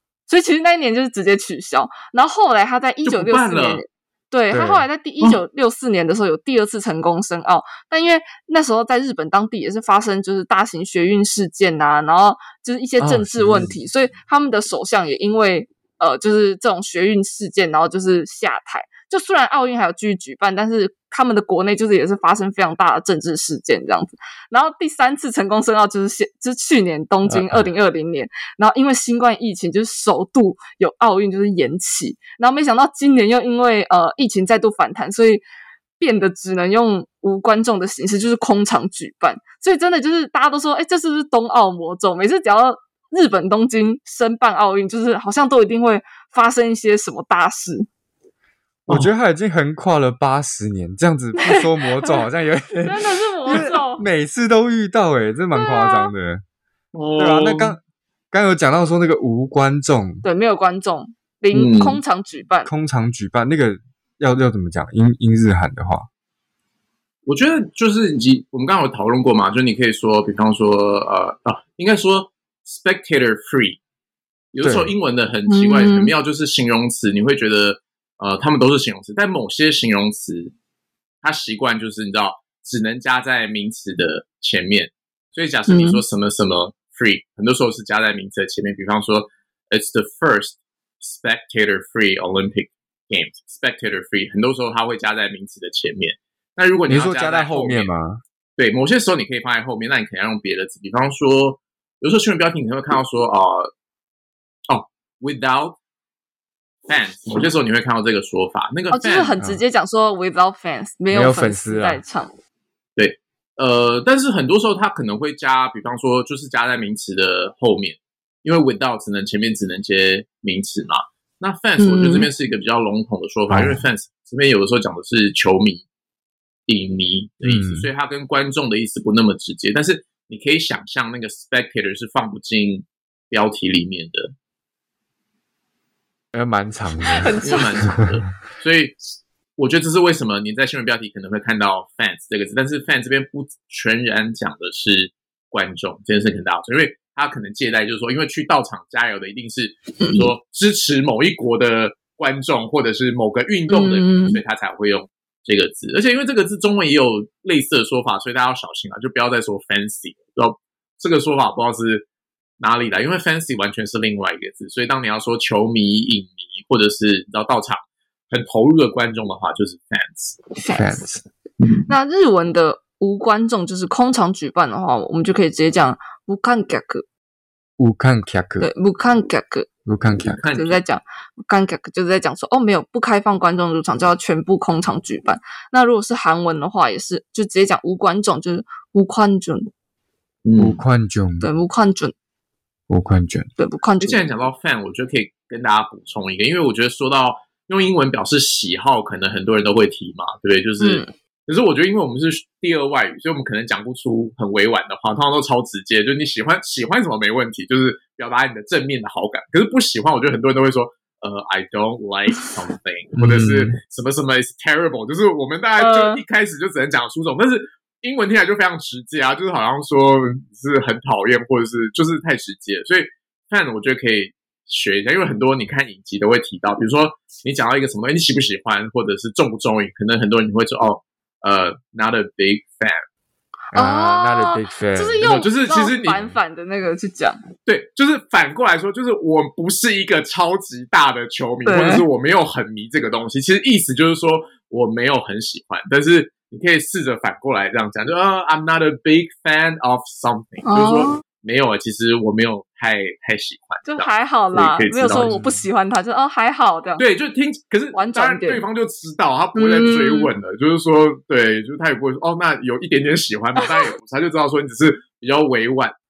所以其实那一年就是直接取消。然后后来他在一九六四年，对，他后来在第一九六四年的时候有第二次成功申奥，但因为那时候在日本当地也是发生就是大型学运事件啊，然后就是一些政治问题，所以他们的首相也因为呃就是这种学运事件，然后就是下台。就虽然奥运还有继续举办，但是他们的国内就是也是发生非常大的政治事件这样子。然后第三次成功申奥就是现就是去年东京二零二零年，然后因为新冠疫情就是首度有奥运就是延期，然后没想到今年又因为呃疫情再度反弹，所以变得只能用无观众的形式，就是空场举办。所以真的就是大家都说，哎，这是不是冬奥魔咒？每次只要日本东京申办奥运，就是好像都一定会发生一些什么大事。我觉得他已经横跨了八十年，这样子不说魔咒，好像有点真的是魔咒，每次都遇到，欸，诶这蛮夸张的，对啊。那刚刚有讲到说那个无观众，对，没有观众，零空场举办，空场举办，那个要要怎么讲？英英日韩的话，我觉得就是你我们刚刚有讨论过嘛，就是你可以说，比方说呃啊，应该说 spectator free，有的时候英文的很奇怪，很妙，就是形容词，你会觉得。呃，他们都是形容词，但某些形容词，它习惯就是你知道，只能加在名词的前面。所以假设你说什么什么 free，嗯、很多时候是加在名词的前面。比方说，It's the first spectator-free Olympic Games。spectator-free，很多时候它会加在名词的前面。那如果你要加在后面，你说加在后面吗？对，某些时候你可以放在后面，那你可能要用别的字，比方说，有时候新闻标题你会看到说，呃，哦，without fans，有些时候你会看到这个说法，那个 fans，哦，就是很直接讲说 without fans，没有粉丝在场。对，呃，但是很多时候他可能会加，比方说就是加在名词的后面，因为 without 只能前面只能接名词嘛。那 fans，我觉得这边是一个比较笼统的说法，嗯、因为 fans 这边有的时候讲的是球迷。影迷的意思，嗯、所以它跟观众的意思不那么直接，但是你可以想象那个 spectator 是放不进标题里面的，还蛮长的，很 长，蛮长的。所以我觉得这是为什么你在新闻标题可能会看到 fans 这个字，但是 fans 这边不全然讲的是观众，这件事情很大，因为他可能借代就是说，因为去到场加油的一定是比如说支持某一国的观众，或者是某个运动的，嗯、所以他才会用。这个字，而且因为这个字中文也有类似的说法，所以大家要小心啊，就不要再说 fancy。知道这个说法不知道是哪里来，因为 fancy 完全是另外一个字，所以当你要说球迷、影迷，或者是你知道到场很投入的观众的话，就是 fans。fans。那日文的无观众就是空场举办的话，我们就可以直接讲无観客。无観客。对，无観客。无観客就是在讲，无観客就是在讲说，哦，没有不开放观众入场，就要全部空场举办。那如果是韩文的话，也是就直接讲无观众，就是无观众，无观众，对，无观众，无观众，对，无观众。既然讲到 fan，我觉得可以跟大家补充一个，因为我觉得说到用英文表示喜好，可能很多人都会提嘛，对不对？就是。嗯可是我觉得，因为我们是第二外语，所以我们可能讲不出很委婉的话，通常都超直接。就是你喜欢喜欢什么没问题，就是表达你的正面的好感。可是不喜欢，我觉得很多人都会说，呃，I don't like something，或者是什么什么 is terrible，就是我们大家就一开始就只能讲出这种。但是英文听起来就非常直接啊，就是好像说是很讨厌，或者是就是太直接。所以 fan 我觉得可以学一下，因为很多你看影集都会提到，比如说你讲到一个什么，你喜不喜欢，或者是中不中意，可能很多人会说哦。呃、uh,，not a big fan 啊、uh,，not a big fan，就是用就是其实你反反的那个去讲，对，就是反过来说，就是我不是一个超级大的球迷，或者是我没有很迷这个东西。其实意思就是说我没有很喜欢，但是你可以试着反过来这样讲，就啊、uh,，I'm not a big fan of something，、uh. 就是说。没有啊，其实我没有太太喜欢，就还好啦，没有说我不喜欢他，就哦还好的。对，就听，可是当然对方就知道，他不会再追问了。嗯、就是说，对，就是他也不会说哦，那有一点点喜欢嘛，他也，他就知道说你只是比较委婉